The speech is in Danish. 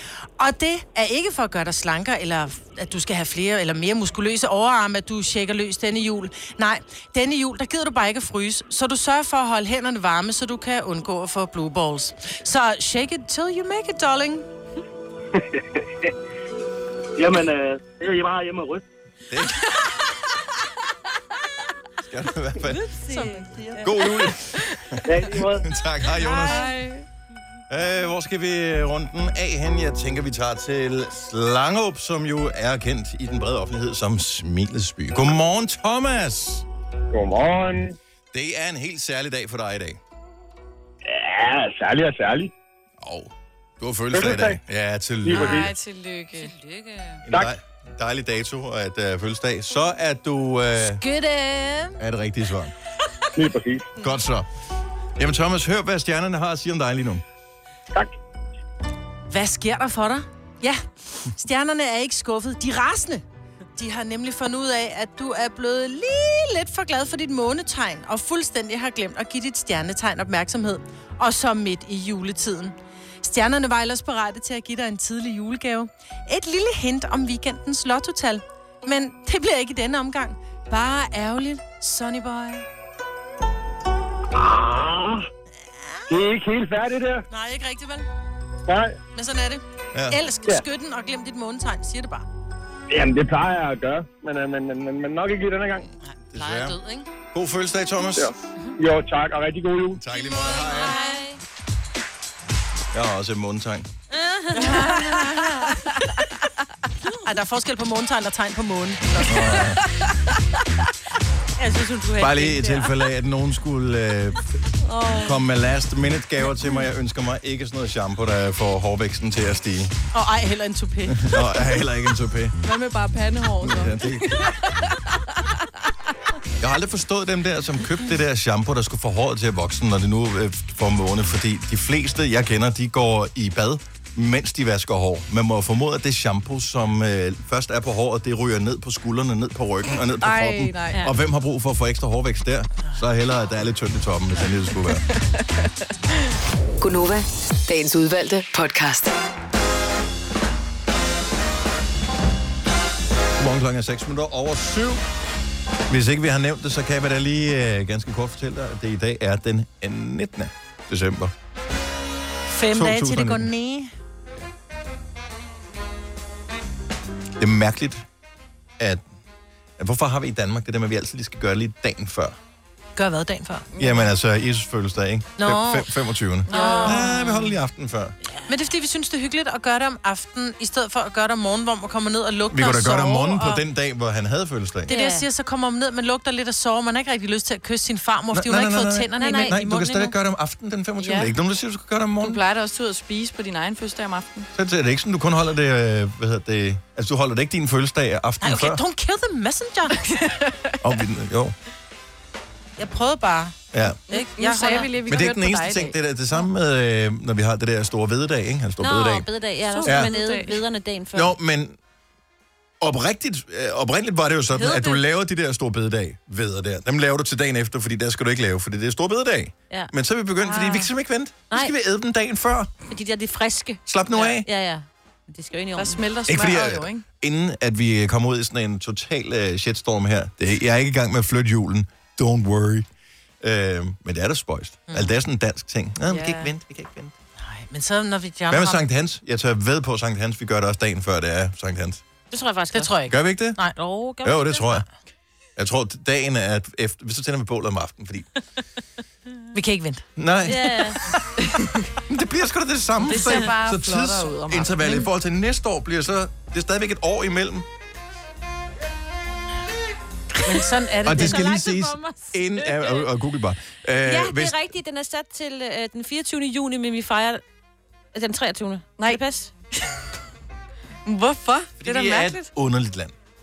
Og det er ikke for at gøre dig slankere, eller at du skal have flere eller mere muskuløse overarme, at du shaker løs denne jul. Nej, denne jul, der gider du bare ikke at fryse, så du sørger for at holde hænderne varme, så du kan undgå at få blue balls. Så shake it till you make it, darling. Jamen, øh, det er jo bare hjemme og ryste. Skal du i hvert fald. Som man siger. God jul. Ja, i lige måde. tak, hej Jonas. Hej. Øh, hvor skal vi runde den af hen? Jeg tænker, vi tager til Slangerup, som jo er kendt i den brede offentlighed som Smilets by. Godmorgen, Thomas! Godmorgen. Det er en helt særlig dag for dig i dag. Ja, særlig og særlig. Og du God fødselsdag i dag. Ja, Lige tillykke. Nej, tillykke. Tillykke. En dej, dejlig dato at øh, fødselsdag. Så er du... Øh, Good er det rigtige svar. Lige præcis. Godt så. Jamen Thomas, hør hvad stjernerne har at sige om dig lige nu. Hvad sker der for dig? Ja, stjernerne er ikke skuffet. De er rasende. De har nemlig fundet ud af, at du er blevet lige lidt for glad for dit månetegn, og fuldstændig har glemt at give dit stjernetegn opmærksomhed. Og så midt i juletiden. Stjernerne var ellers berettet til at give dig en tidlig julegave. Et lille hint om weekendens lottotal. Men det bliver ikke i denne omgang. Bare ærgerligt, Sonny Boy. Ah, det er ikke helt færdigt der. Nej, ikke rigtigt, vel? Nej. Men sådan er det. Ja. Ja. Elsk Ja. skytten og glem dit månetegn, siger det bare. Jamen, det plejer jeg at gøre, men, øh, men, men, men, men nok ikke lige denne gang. Desværre. God fødselsdag, Thomas. Ja. Jo, tak, og rigtig god jul. Tak lige meget. Jeg har også et månetegn. Ej, der er forskel på månetegn og tegn på månen. Jeg synes, hun skulle have Bare lige i et der. tilfælde af, at nogen skulle øh, komme med last minute gaver til mig. Jeg ønsker mig ikke sådan noget shampoo, der får hårvæksten til at stige. Og ej, heller en toupé. Nå, jeg har heller ikke en toupé. Hvad med bare pandehår, så? Ja, det... Jeg har aldrig forstået dem der, som købte det der shampoo, der skulle få håret til at vokse, når det nu øh, får måne, fordi de fleste, jeg kender, de går i bad, mens de vasker hår. Man må formode, at det shampoo, som øh, først er på håret, det ryger ned på skuldrene, ned på ryggen og ned på Ej, kroppen. nej. Og hvem har brug for at få ekstra hårvækst der? Så er hellere, at der er lidt tyndt i toppen, hvis det lige skulle være. Gunova, dagens udvalgte podcast. Godmorgen klokken er 6 minutter over 7. Hvis ikke vi har nævnt det, så kan jeg da lige øh, ganske kort fortælle dig, at det i dag er den 19. december. Fem dage til det går 2019. ned. Det er mærkeligt, at, at hvorfor har vi i Danmark det der med, at vi altid lige skal gøre det lige dagen før? Gør hvad dagen før? Jamen altså, Jesus fødselsdag, ikke? Nå. Fem- fem- 25. Nå. Ja, vi holder lige aftenen før. Men det er, fordi vi synes, det er hyggeligt at gøre det om aftenen, i stedet for at gøre det om morgenen, hvor man kommer ned og lugter Vi kunne og da gøre det om sover, morgenen på og... den dag, hvor han havde fødselsdag. Det er det, jeg siger, så kommer man ned, man lugter lidt og sover, man har ikke rigtig lyst til at kysse sin farmor, fordi hun Nej, har ikke nej, fået nej, nej, tænderne i nej, munden nej, du kan stadig endnu. gøre det om aftenen den 25. Ja. Ja. Det er ikke nogen, der siger, du skal gøre det om Du morgenen. plejer da også til at spise på din egen fødselsdag om aftenen. Så er det ikke sådan, du kun holder det, øh, hvad hedder det, altså du holder det ikke din fødselsdag aftenen Nej, okay, før. don't kill the messenger. Og vi, jo, jeg prøvede bare. ja. Ikke? Nu sagde vi lige, at vi Men det er kørte ikke den på eneste dig i ting, dag. det er det samme med, øh, når vi har det der store vededag, ikke? Han store Nå, bededag. bededag. Ja, der Ja. skal man æde vederne dagen før. Jo, men oprigtigt, øh, oprindeligt var det jo sådan, Hedder at du det? laver de der store bededag veder der. Dem laver du til dagen efter, fordi der skal du ikke lave, fordi det er store bededag. Ja. Ah. Men så er vi begyndt, fordi vi kan simpelthen ikke vente. Nu skal vi æde dem dagen før. Fordi de er de friske. Slap nu ja. af. Ja, ja. Men Det skal jo ind i ovnen. Der smelter Ikke fordi, jeg, inden at vi kommer ud i sådan en total øh, shitstorm her, det, jeg er ikke i gang med at flytte julen. Don't worry. Øh, men det er da spøjst. Mm. Altså, det er sådan en dansk ting. Ja, man kan ikke vente. vi kan ikke vente. Nej, men så når vi... de andre Hvad med har- Sankt Hans? Jeg tør ved på Sankt Hans. Vi gør det også dagen før, det er Sankt Hans. Det tror jeg faktisk Det tror jeg ikke. Gør vi ikke det? Nej. Jo, gør Jo, det tror jeg. Jeg tror, dagen er at efter... Så tænder vi bålet om aftenen, fordi... Vi kan ikke vente. Nej. Ja. Men det bliver sgu da det samme. Det ser så- bare så flottere ud om aftenen, tidsintervallet i forhold til næste år bliver så... Det er stadigvæk et år imellem. Men sådan er det. og er det skal så lige langt siges, for mig. inden, og, og- og Google bare. Øh, Ja, det er rigtigt. Den er sat til øh, den 24. juni, men vi fejrer den 23. Nej. Kan det passe? Hvorfor? fordi vi et underligt land.